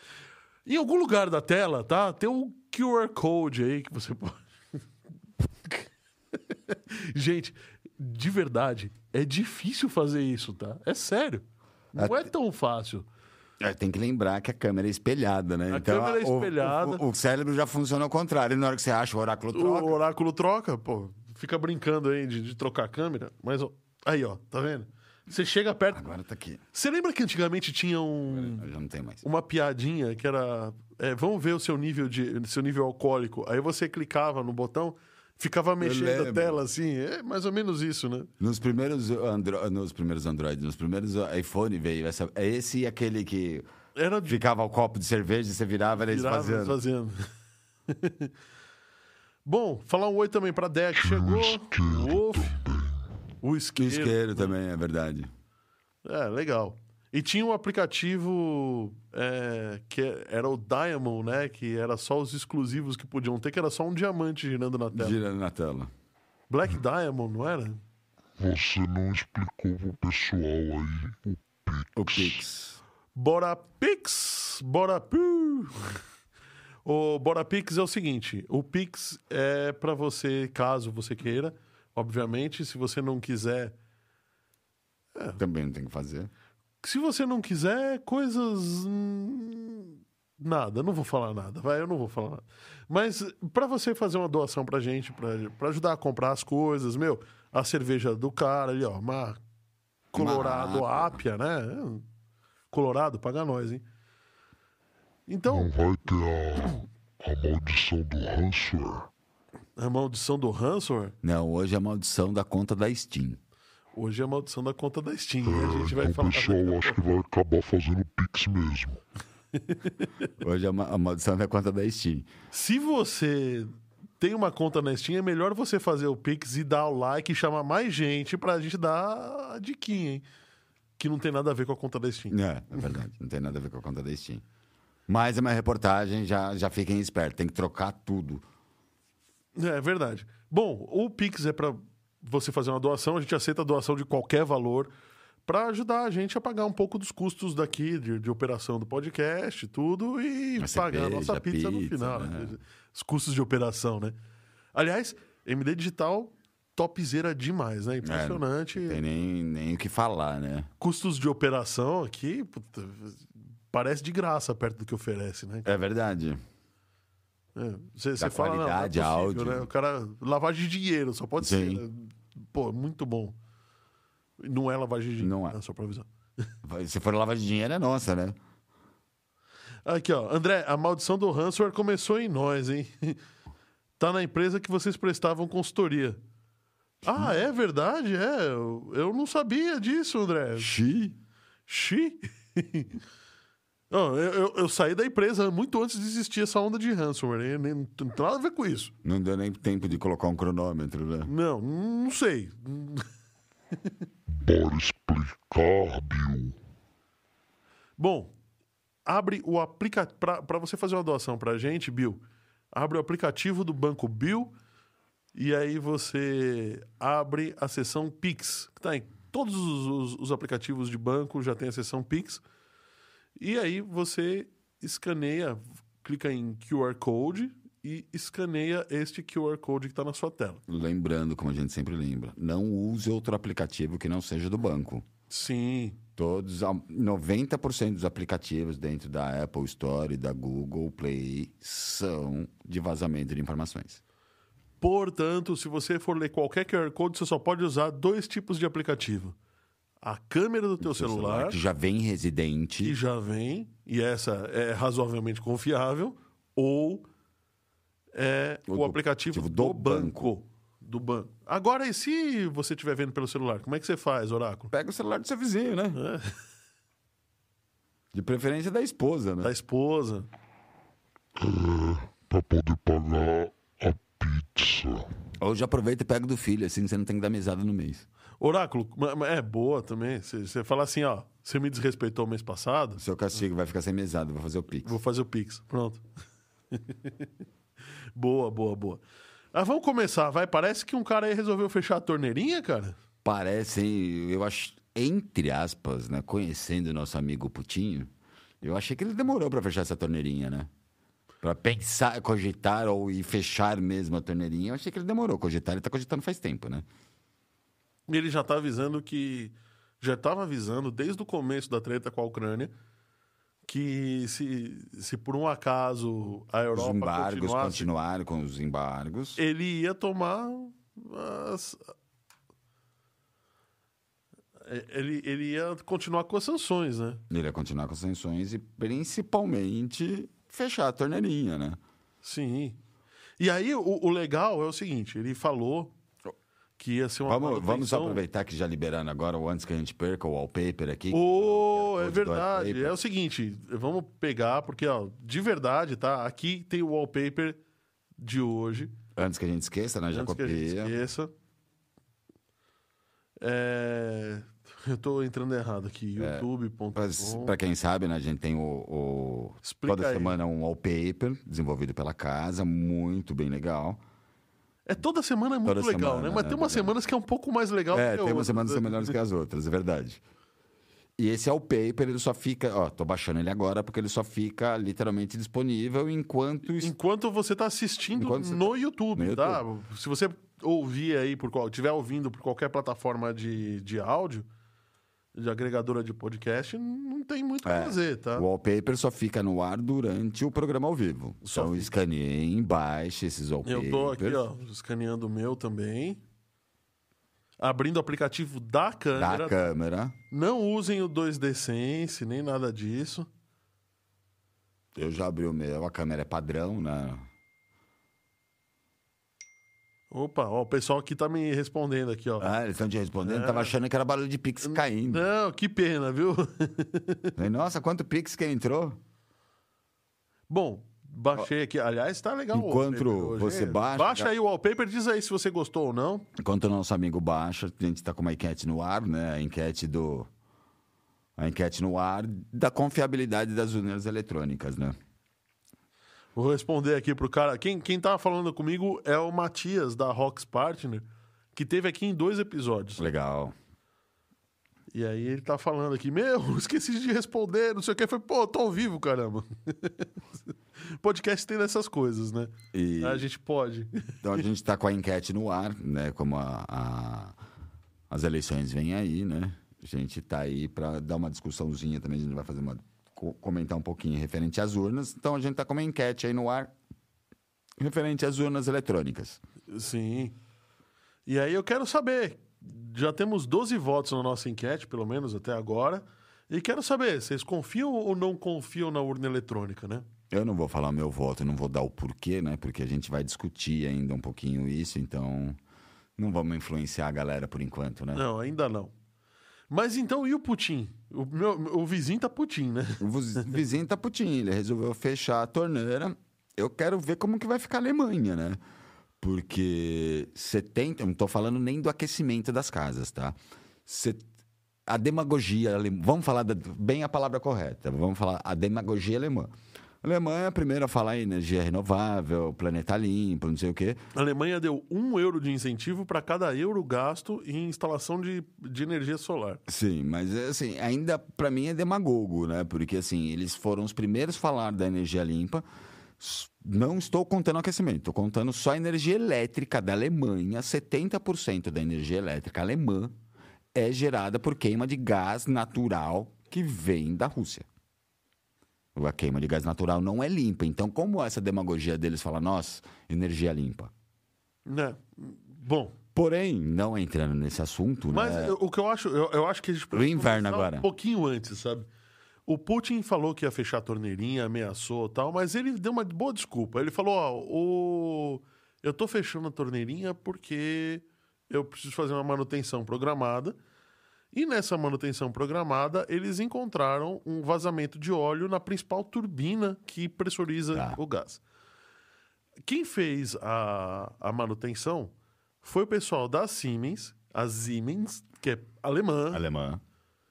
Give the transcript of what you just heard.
Em algum lugar da tela, tá? Tem um QR Code aí que você pode. Gente, de verdade, é difícil fazer isso, tá? É sério. Não é tão fácil. É, tem que lembrar que a câmera é espelhada, né? A câmera é o- espelhada. O, o cérebro já funciona ao contrário. E na hora que você acha o oráculo troca. O oráculo troca, pô. Fica brincando aí de, de trocar a câmera, mas ó, aí, ó, tá vendo? Você chega perto. Agora tá aqui. Você lembra que antigamente tinha um, Eu já não tenho mais. uma piadinha que era. é, vamos ver o seu nível de seu nível alcoólico. Aí você clicava no botão, ficava mexendo a lembro. tela assim. É mais ou menos isso, né? Nos primeiros, Andro... nos primeiros Android, nos primeiros iPhone veio essa... É esse e aquele que Era de ficava o copo de cerveja e você virava, era virava, desfazendo. fazendo. Bom, falar um oi também pra Deck. Chegou. O Wolf. O E isqueiro. isqueiro também, é verdade. É, legal. E tinha um aplicativo é, que era o Diamond, né? Que era só os exclusivos que podiam ter, que era só um diamante girando na tela. Girando na tela. Black Diamond, não era? Você não explicou pro pessoal aí o O Pix. Bora Pix! Bora Pu! O Bora Pix é o seguinte: o Pix é para você, caso você queira. Obviamente, se você não quiser. É. Também não tem o que fazer. Se você não quiser, coisas. hum, Nada, não vou falar nada, vai, eu não vou falar nada. Mas pra você fazer uma doação pra gente, pra, pra ajudar a comprar as coisas, meu, a cerveja do cara ali, ó, uma Colorado Uma Ápia, né? Colorado, paga nós, hein? Não Então, vai ter a, a maldição do né? Hansor? a maldição do Hansor, Não, hoje é a maldição da conta da Steam. hoje é a maldição da conta da Steam. né? A gente vai Então o falar. pessoal acho que vai acabar fazendo Pix mesmo. Hoje é a ma- a maldição da conta da Steam. Se você tem uma conta na Steam, é melhor você fazer o Pix e dar o like e chamar mais gente pra gente dar a diquinha, hein? Que não tem nada a ver com a conta da Steam. É, é verdade. Não tem nada a ver com a conta da Steam. Mas é uma reportagem, já, já fiquem espertos. Tem que trocar tudo. É verdade. Bom, o Pix é pra você fazer uma doação, a gente aceita a doação de qualquer valor pra ajudar a gente a pagar um pouco dos custos daqui de, de operação do podcast, e tudo e pagar a A cerveja, nossa a pizza, no pizza, final. né? Os custos de operação, né? Aliás, MD Digital topzera demais, né? Impressionante. Não É, tem nem, nem o que falar, né? custos de operação aqui puta, parece de graça perto do que oferece, né? É verdade. É, Você você fala, não, não é qualidade, possível, áudio. né? O cara, lavagem de dinheiro, só pode Sim. ser. né? Pô, muito bom. Não é lavagem de dinheiro, Não é. né? só pra avisar. Se for lavar de dinheiro, é nossa, né? Aqui, ó. André, a maldição do ransomware começou em nós, hein? Tá na empresa que vocês prestavam consultoria. Ah, é verdade? É. Eu eu não sabia disso, André. Xi. Xi? Não, eu, eu- eu saí da empresa muito antes de existir essa onda de ransomware. hein? Nem- Não tem nada a ver com isso. Não deu nem tempo de colocar um cronômetro, né? Não, não sei. Bora explicar, Bill. Bom, abre o aplicativo. Para você fazer uma doação pra gente, Bill, abre o aplicativo do Banco Bill e aí você abre a seção Pix, que tá em todos os, os- os aplicativos de banco, já tem a seção Pix. E aí você escaneia, clica em QR Code e escaneia este QR Code que está na sua tela. Lembrando, como a gente sempre lembra, não use outro aplicativo que não seja do banco. Sim, Todos, a- 90% dos aplicativos dentro da Apple Store e da Google Play são de vazamento de informações. Portanto, se você for ler qualquer QR Code, você só pode usar dois tipos de aplicativo. A câmera do teu Seu celular, que já vem que residente. já vem, e essa é razoavelmente confiável, ou é Ou o do aplicativo do, aplicativo do banco. Do banco. Agora, e se você estiver vendo pelo celular, como é que você faz, Oráculo? Pega o celular do seu vizinho, né? É, De preferência da esposa, né? da esposa. É, pra poder pagar a pizza. Ou já É. aproveita e pega do filho, assim você não tem que dar mesada no mês. Oráculo, ma- ma- é boa também. Você você fala assim, ó, você me desrespeitou mês passado, O seu castigo vai ficar sem mesada, vai fazer o pix. Vou fazer o Pix. Pronto. boa, boa, boa. Ah, vamos começar, vai. Parece que um cara aí resolveu fechar a torneirinha, cara. Parecem, eu acho, entre aspas, né? Conhecendo o nosso amigo Putinho, eu achei que ele demorou pra fechar essa torneirinha, né? Pra pensar, cogitar ou e fechar mesmo a torneirinha, eu achei que ele demorou. Cogitar, ele tá cogitando faz tempo, né? Ele já tá avisando que. Já estava avisando desde o começo da treta com a Ucrânia que se, se por um acaso a Os Europa embargos continuasse, continuaram com os embargos. ele ia tomar as- é, ele, ele ia continuar com as sanções, né? Ele ia continuar com as sanções e principalmente fechar a torneirinha, né? Sim. E aí, o, o legal é o seguinte, ele falou que ia ser uma Vamos, vamos manutenção- aproveitar que já liberando agora, ou antes que a gente perca o wallpaper aqui. Ô, que é o QR Code do verdade. wallpaper. É o seguinte, vamos pegar, porque, ó, de verdade, tá? Aqui tem o wallpaper de hoje. Antes que a gente esqueça, né? Já antes que a gente copia. esqueça. É, Eu tô entrando errado aqui. youtube.com. Mas, É, Pra quem sabe, né, a gente tem o. o- Explica Toda aí. semana um wallpaper desenvolvido pela casa, muito bem legal. É toda semana é muito Toda legal, semana, né? Mas né? tem umas semanas que é um pouco mais legal É, que tem outras, umas semanas que são né? melhores que as outras, é verdade. E esse é o paper, ele só fica. Ó, tô baixando ele agora porque ele só fica literalmente disponível enquanto. es- Enquanto você tá assistindo Enquanto você no, YouTube, no tá? Se você ouvir aí por qual, tiver ouvindo por qualquer plataforma de, de áudio, de agregadora de podcast, não tem muito o que É, fazer, tá? O wallpaper só fica no ar durante o programa ao vivo. Só então fica. escaneiem, baixe esses wallpapers. Eu tô aqui, ó, escaneando o meu também. Abrindo o aplicativo da câmera. Da câmera. Não usem o 2D Sense, nem nada disso. Eu já abri o meu, a câmera é padrão, né? Opa, ó, o pessoal aqui tá me respondendo aqui, ó. Ah, eles estão te respondendo, É. tava achando que era barulho de pix caindo. Não, que pena, viu? Falei, Nossa, quanto pix que entrou? Bom, baixei aqui. Aliás, tá legal o Enquanto wallpaper hoje, você hein? baixa- Baixa aí o wallpaper, diz aí se você gostou ou não. Enquanto o nosso amigo baixa, a gente está com uma enquete no ar, né? A enquete do. A enquete no ar da confiabilidade das urnas eletrônicas, né? Vou responder aqui pro cara. Quem, quem tá falando comigo é o Matias, da Rocks Partner, que teve aqui em dois episódios. Legal. E aí ele tá falando aqui, meu, esqueci de responder, não sei o que. Foi, pô, tô ao vivo, caramba. Podcast tem dessas coisas, né? E- A gente pode. Então a gente está com a enquete no ar, né? Como a- a- as eleições vêm aí, né? A gente está aí para dar uma discussãozinha também. A gente vai fazer uma co- comentar um pouquinho referente às urnas. Então a gente está com uma enquete aí no ar referente às urnas eletrônicas. Sim. E aí eu quero saber. Já temos 12 votos na nossa enquete, pelo menos até agora. E quero saber, vocês confiam ou não confiam na urna eletrônica, né? Eu não vou falar o meu voto, não vou dar o porquê, né? Porque a gente vai discutir ainda um pouquinho isso, então não vamos influenciar a galera por enquanto, né? Não, ainda não. Mas então, e o Putin? O, meu, o vizinho tá Putin, né? O viz- vizinho tá putinho, ele resolveu fechar a torneira. Eu quero ver como que vai ficar a Alemanha, né? Porque 70, não tô falando nem do aquecimento das casas, tá? Se- a demagogia alemã, vamos falar da- bem a palavra correta, vamos falar a demagogia alemã. A Alemanha é a primeira a falar em energia renovável, planeta limpo, não sei o quê. A Alemanha deu um euro de incentivo para cada euro gasto em instalação de, de energia solar. Sim, mas é assim, ainda pra mim é demagogo, né? Porque assim, eles foram os primeiros a falar da energia limpa. S- Não estou contando aquecimento, estou contando só a energia elétrica da Alemanha. 70% da energia elétrica alemã é gerada por queima de gás natural que vem da Rússia. A queima de gás natural não é limpa. Então, como essa demagogia deles fala, nossa, energia limpa? Né? Bom, Porém, não entrando nesse assunto, mas né? eu- o que eu acho, eu, eu acho que a gente O inverno começar agora. Um pouquinho antes, sabe? O Putin falou que ia fechar a torneirinha, ameaçou e tal, mas ele deu uma boa desculpa. Ele falou: ó, o... eu tô fechando a torneirinha porque eu preciso fazer uma manutenção programada. E nessa manutenção programada, eles encontraram um vazamento de óleo na principal turbina que pressuriza Tá. o gás. Quem fez a, a manutenção foi o pessoal da Siemens, a Siemens, que é alemã, Alemã.